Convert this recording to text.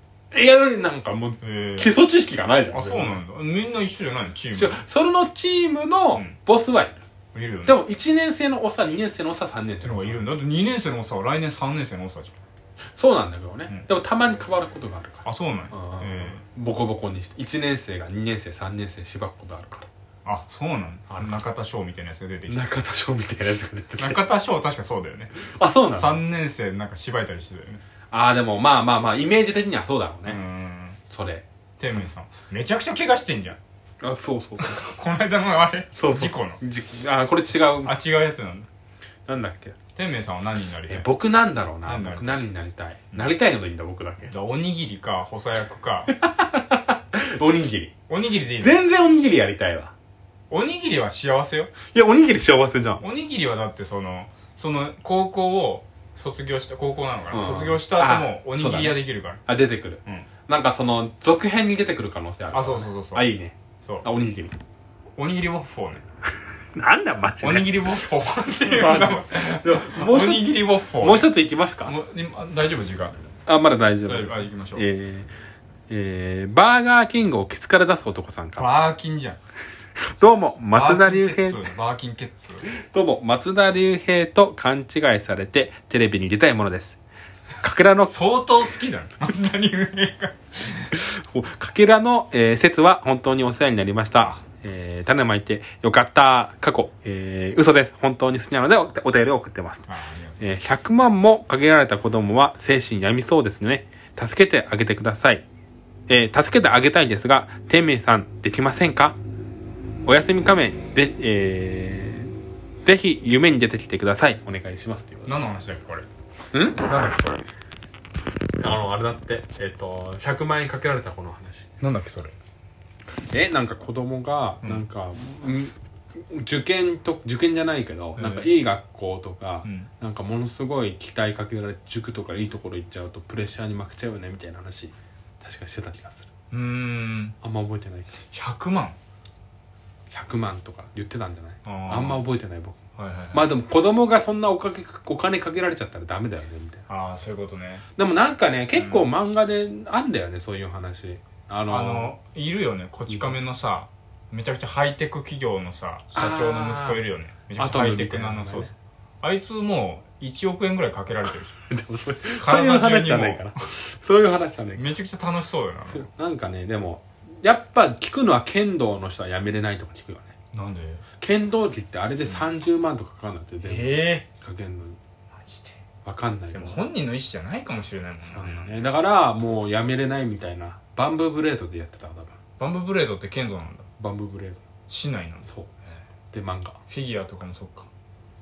だゃんいやなんかもうえ基ー礎知識がないじゃんあそうなんだみんな一緒じゃないのチ違ーうそのチームのうんボスはいる、ムいるよねでっも1年生の長2年生の長3年て生ののが長いるんだだって2年生のおさは来年3年生のおさじそうなんだけどね、うんでもたまに変わることがあるゃんかあそうなんやら、うんえボコボコにして1年生が2年生3年生しばくことあるかーあそうなんあだ中田翔みたいなやつが出てらきた中田翔みたいなやつが出てきて中田翔は確かそうだよねあそうなの3年生なんか芝居たりしてたよねああでもまあまあまあイメージ的にはそうだろううね、んそれ天明さんめちゃくちゃ怪我してんじゃんあそうそうそうこの間のあれ そう事故のじあーこれ違うあ違うやつなんだなんだっけ天明さんは何になりたいえ僕なんだろうななんだろう僕何になりたいなりたいのでいいんだ僕だけだおにぎりか細役かおにぎりおにぎりでいいの全然おにぎりやりたいわおにぎりは幸せよいやおにぎり幸せじゃんおにぎりはだってそのその高校を卒業した高校なのかな、うん卒業した後もあおにぎり屋できるからあ出てくるう,、なんかその続編に出てくる可能性あるんあそうそうそうそうあいいねそうあおにぎりおにぎりウォッフォーねなんだマジおにぎりウォッフォーっていう名前 もうお一つにぎりウォッフォーもう一ついきますかもう今大丈夫時間あまだ大丈大夫丈夫あ行きましょうえーえーバーガーキングをケツから出す男さんからバーキンじゃんどうも松田龍平バーキンケッツバーキンケッツどうも松田龍平と勘違いされてテレビに出たいものですかけら の相当好き だね松田龍平がかけらの、えー説は本当にお世話になりました。えー種まいてよかった。過去、えー嘘です。本当に好きなのでおお便りを送ってます。あありがとうえー100万もかけられた子供は精神病みそうですね。助けてあげてください。えー助けてあげたいですが、天明さんできませんかおやすみ仮面で、えーぜひ夢に出てきてください。お願いします。ということで何の話だっけこれん何だっけこれあの、あれだって、えっ、と、100万円かけられた子の話。なんだっけそれえなんか子供がうんなんか、うん受験と受験じゃないけど、うんなんかいい学校とか、うんなんかものすごい期待かけられて塾とかいいところ行っちゃうとプレッシャーに負けちゃうよねみたいな話確かしてた気がするうーんあんま覚えてないけ100万ど100万とか言ってたんじゃないああーんま覚えてない僕はいはいはいまあでも子供がそんなおかけお金かけられちゃったらダメだよねみたいなああそういうことねでもなんかね結構漫画であんだよね、そういう話あのあのいるよねこち亀のさめちゃくちゃハイテク企業のさ社長の息子いるよねめちゃくちゃハイテクなのアトそうムみたいなのねそうあいつもう1億円ぐらいかけられてるしでも それ そうい体中にもう話じゃないからそういう話じゃないからめちゃくちゃ楽しそうだよなあそうなんかねでもやっぱ聞くのは剣道の人はやめれないとか聞くよねれなんで剣道着ってあれで30万とかかかるんだって全部ええかけんのにマジでわかんないでも本人の意思じゃないかもしれないもんそうだよねねだからもうやめれないみたいなバンブーブレードでやってた多分バンブーブレードって剣道なんだバンブーブレード市内なんだそうで漫画フィギュアとかもそっか